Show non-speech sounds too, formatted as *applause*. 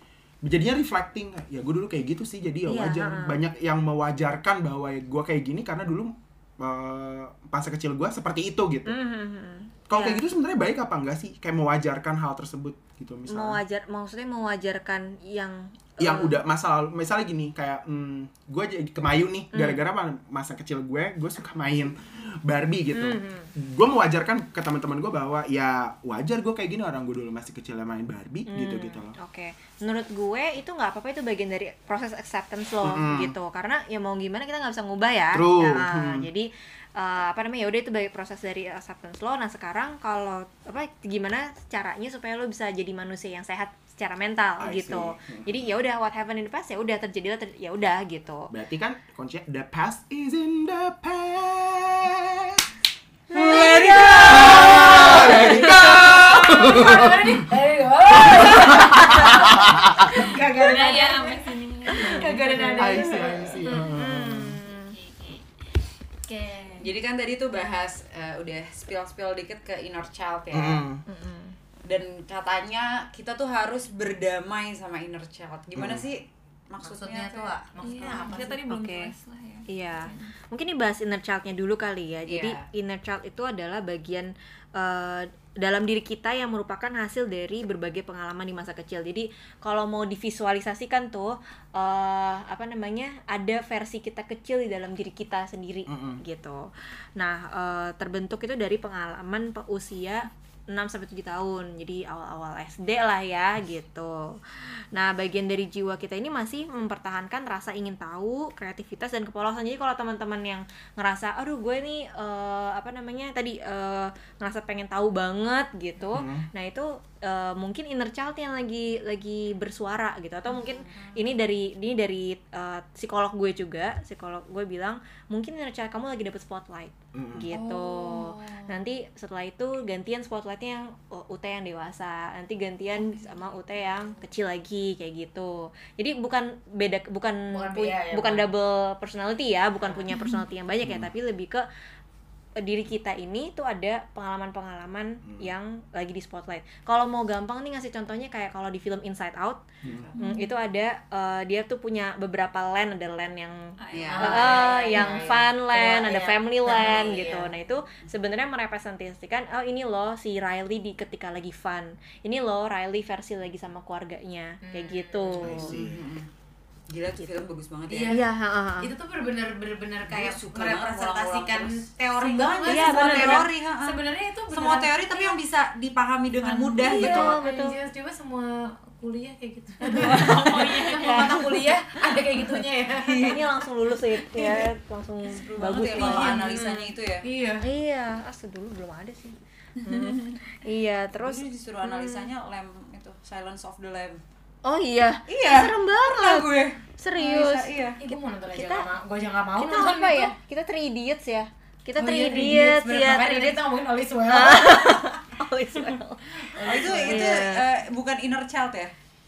jadinya reflecting ya gue dulu kayak gitu sih jadi ya Iya, wajar ha. banyak yang mewajarkan bahwa gue kayak gini karena dulu eh, masa kecil gue seperti itu gitu Mhm. kalau Iya. kayak gitu sebenarnya baik apa enggak sih kayak mewajarkan hal tersebut gitu misalnya Mewajar maksudnya mewajarkan yang yang udah masa lalu misalnya gini kayak hmm, gue jadi kemayu nih Hmm. gara-gara ma- masa kecil gue gue suka main Barbie gitu Hmm, gue mewajarkan ke teman-teman gue bahwa ya wajar gue kayak gini orang gue dulu masih kecil main Barbie gitu gitu loh Oke, menurut gue itu nggak apa-apa itu bagian dari proses acceptance lo Mm-mm. gitu, karena ya mau gimana kita nggak bisa ngubah ya. True. Nah, Hmm. Jadi eh, apa namanya ya udah itu bagian proses dari acceptance lo. Nah sekarang kalau apa gimana caranya supaya lo bisa jadi manusia yang sehat secara mental I gitu. see. Hmm. Jadi ya udah what happened in the past ya udah terjadilah ter- ya udah gitu. berarti kan kuncinya the past is in the past Let it go. let it go Kagak ada ya nada. Kagak ada nada. I see I see Oke. Jadi kan tadi tuh bahas eh, udah spill-spill dikit ke inner child ya. Mm. Dan katanya kita tuh harus berdamai sama inner child. Gimana Hmm. sih Maksudnya maksudnya? tuh maksudnya Iya, apa kita sih? tadi belum jelas lah ya. Iya, mungkin dibahas inner childnya dulu kali ya. Jadi Iya. inner child itu adalah bagian eh, dalam diri kita yang merupakan hasil dari berbagai pengalaman di masa kecil. Jadi kalau mau divisualisasikan tuh eh, apa namanya ada versi kita kecil di dalam diri kita sendiri Mm-mm. gitu. Nah eh, terbentuk itu dari pengalaman pe- usia 6 sampai 7 tahun. Jadi awal-awal SD lah ya gitu. Nah, bagian dari jiwa kita ini masih mempertahankan rasa ingin tahu, kreativitas dan kepolosan. Jadi kalau teman-teman yang ngerasa aduh gue nih eh, apa namanya tadi eh, ngerasa pengen tahu banget gitu. Mhm. Nah, itu eh, mungkin inner child yang lagi lagi bersuara gitu. Atau mungkin ini dari ini dari eh, psikolog gue juga. Psikolog gue bilang mungkin inner child kamu lagi dapet spotlight. Gitu. Nanti setelah itu gantian spotlightnya yang uh, UT yang dewasa, nanti gantian sama UT yang kecil lagi kayak gitu. Jadi bukan beda bukan Bukan pu- ya, bukan double personality ya, bukan punya personality yang banyak ya, tapi lebih ke diri kita ini tuh ada pengalaman-pengalaman yang lagi di spotlight. Kalau mau gampang nih ngasih contohnya kayak kalau di film Inside Out, hmm, itu ada eh, dia tuh punya beberapa land, ada land yang Ah, Iya. iya. Uh, iya, yang iya. fun land, Iya, ada iya. family land iya. gitu. Nah itu sebenarnya merepresentasikan oh ini loh si Riley di ketika lagi fun. Ini loh Riley versi lagi sama keluarganya kayak gitu. Gila tuh film bagus banget ya. Iya. Iya, ha, ha. Itu tuh bener-bener bener-bener kayak suka merepresentasikan teori banget Iya, semua bener. teori. Sebenarnya itu Semua beneran- teori tapi yang bisa dipahami dengan mudah Iya, gitu. betul. anjir, coba semua kuliah kayak gitu. *laughs* *laughs* Semua mata kuliah ada kayak gitunya ya. *laughs* Ini langsung lulus ya, ya langsung bagus banget ya kalau Iya. analisanya itu ya. Iya. Iya, asli dulu belum ada sih. Hmm. iya, Terus terus disuruh analisanya lamb itu Silence of the Lamb. Oh iya, Iya. serem banget. Lah gue. Serius. Analisa, iya. Ih, gue mau nonton aja Kita- lama. Gue aja gak mau Kita nonton apa itu. ya? Kita three idiots ya. Kita Oh three iya, Three idiots ya. makanya Three tadi idiots. kita ngomongin All is Well. *laughs* All is well. Oh, itu itu Iya. eh, bukan inner child ya.